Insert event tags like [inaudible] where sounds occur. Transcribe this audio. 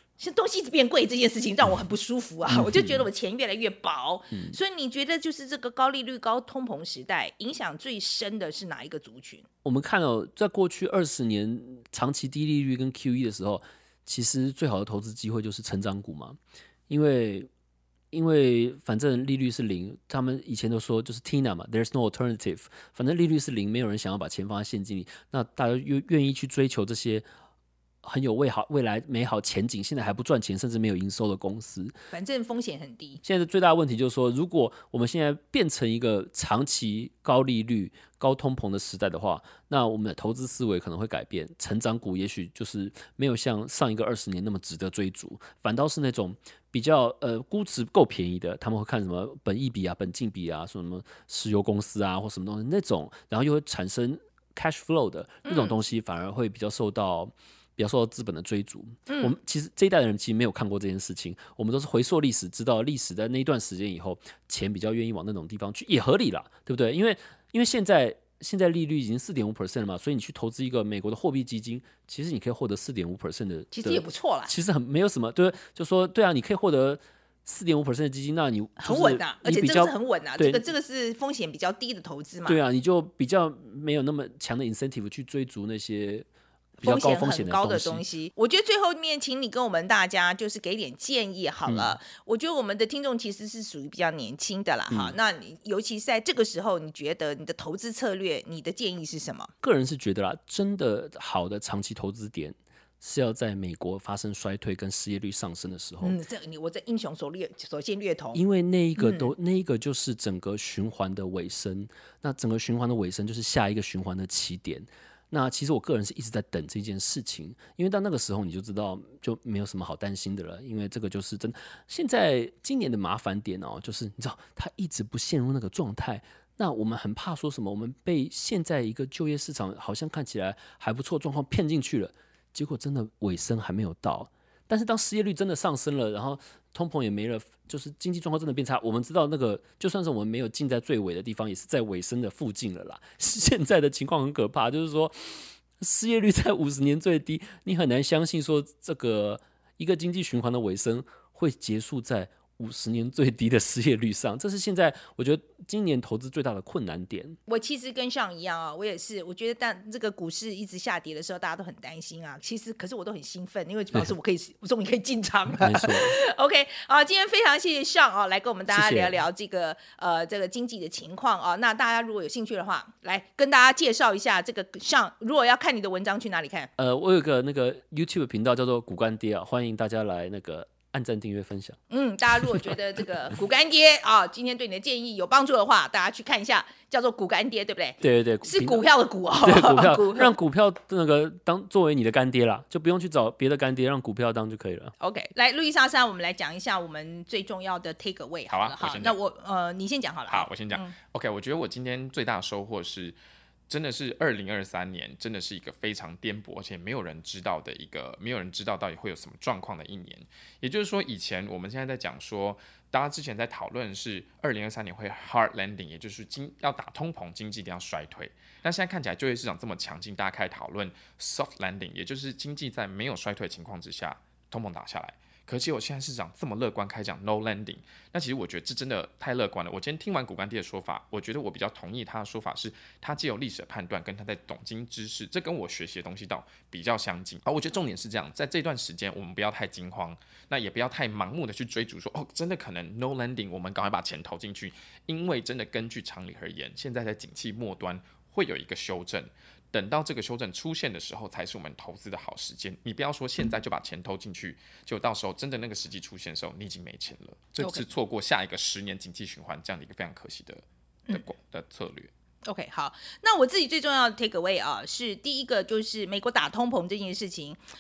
是东西一直变贵这件事情让我很不舒服啊！我就觉得我钱越来越薄，嗯、所以你觉得就是这个高利率、高通膨时代影响最深的是哪一个族群？我们看到在过去二十年长期低利率跟 QE 的时候，其实最好的投资机会就是成长股嘛，因为因为反正利率是零，他们以前都说就是 TINA 嘛，There's no alternative，反正利率是零，没有人想要把钱放在现金里，那大家又愿意去追求这些。很有未好未来美好前景，现在还不赚钱，甚至没有营收的公司，反正风险很低。现在的最大的问题就是说，如果我们现在变成一个长期高利率、高通膨的时代的话，那我们的投资思维可能会改变。成长股也许就是没有像上一个二十年那么值得追逐，反倒是那种比较呃估值够便宜的，他们会看什么本益比啊、本净比啊，说什么石油公司啊或什么东西那种，然后又会产生 cash flow 的那种东西，反而会比较受到。比较受到资本的追逐，嗯、我们其实这一代的人其实没有看过这件事情。我们都是回溯历史，知道历史在那一段时间以后，钱比较愿意往那种地方去，也合理啦，对不对？因为因为现在现在利率已经四点五 percent 了嘛，所以你去投资一个美国的货币基金，其实你可以获得四点五 percent 的，其实也不错啦。其实很没有什么，对，就说对啊，你可以获得四点五 percent 的基金，那你很稳啊，而且这个是很稳啊，这个这个是风险比较低的投资嘛。对啊，你就比较没有那么强的 incentive 去追逐那些。风险很高的东西，我觉得最后面，请你跟我们大家就是给点建议好了。嗯、我觉得我们的听众其实是属于比较年轻的啦，哈、嗯。那你尤其是在这个时候，你觉得你的投资策略，你的建议是什么？个人是觉得啦，真的好的长期投资点是要在美国发生衰退跟失业率上升的时候。嗯，这你我这英雄所略所见略同，因为那一个都、嗯、那一个就是整个循环的尾声。那整个循环的尾声就是下一个循环的起点。那其实我个人是一直在等这件事情，因为到那个时候你就知道就没有什么好担心的了，因为这个就是真。现在今年的麻烦点哦，就是你知道他一直不陷入那个状态，那我们很怕说什么，我们被现在一个就业市场好像看起来还不错状况骗进去了，结果真的尾声还没有到。但是当失业率真的上升了，然后通膨也没了，就是经济状况真的变差，我们知道那个就算是我们没有进在最尾的地方，也是在尾声的附近了啦。[laughs] 现在的情况很可怕，就是说失业率在 [laughs] 五十年最低，你很难相信说这个一个经济循环的尾声会结束在。五十年最低的失业率上，这是现在我觉得今年投资最大的困难点。我其实跟上一样啊，我也是，我觉得但这个股市一直下跌的时候，大家都很担心啊。其实，可是我都很兴奋，因为表示 [laughs] 我可以，我终于可以进场了。没错。[laughs] OK，好，今天非常谢谢上啊，来跟我们大家聊聊这个呃这个经济的情况啊。那大家如果有兴趣的话，来跟大家介绍一下这个上，如果要看你的文章，去哪里看？呃，我有个那个 YouTube 频道叫做股干爹啊，欢迎大家来那个。按赞、订阅、分享。嗯，大家如果觉得这个 [laughs] 股干爹啊，今天对你的建议有帮助的话，大家去看一下，叫做股干爹，对不对？对对对，是股票的股哦。[laughs] 对，股票 [laughs] 让股票那个当作为你的干爹啦，就不用去找别的干爹，让股票当就可以了。OK，来，路易莎莎，我们来讲一下我们最重要的 take away 好。好啊，好，那我呃，你先讲好了。好，我先讲。嗯、OK，我觉得我今天最大的收获是。真的是二零二三年，真的是一个非常颠簸，而且没有人知道的一个，没有人知道到底会有什么状况的一年。也就是说，以前我们现在在讲说，大家之前在讨论是二零二三年会 hard landing，也就是经要打通膨，经济一定要衰退。但现在看起来就业市场这么强劲，大家开始讨论 soft landing，也就是经济在没有衰退的情况之下，通膨打下来。可惜我现在市场这么乐观，开讲 no landing，那其实我觉得这真的太乐观了。我今天听完股干爹的说法，我觉得我比较同意他的说法是，他既有历史的判断，跟他在懂经知识，这跟我学习的东西倒比较相近。而我觉得重点是这样，在这段时间我们不要太惊慌，那也不要太盲目的去追逐，说哦真的可能 no landing，我们赶快把钱投进去，因为真的根据常理而言，现在在景气末端会有一个修正。等到这个修正出现的时候，才是我们投资的好时间。你不要说现在就把钱投进去，就到时候真的那个时机出现的时候，你已经没钱了，这是错过下一个十年经济循环这样的一个非常可惜的的的策略。OK，好，那我自己最重要的 take away 啊，是第一个就是美国打通膨这件事情，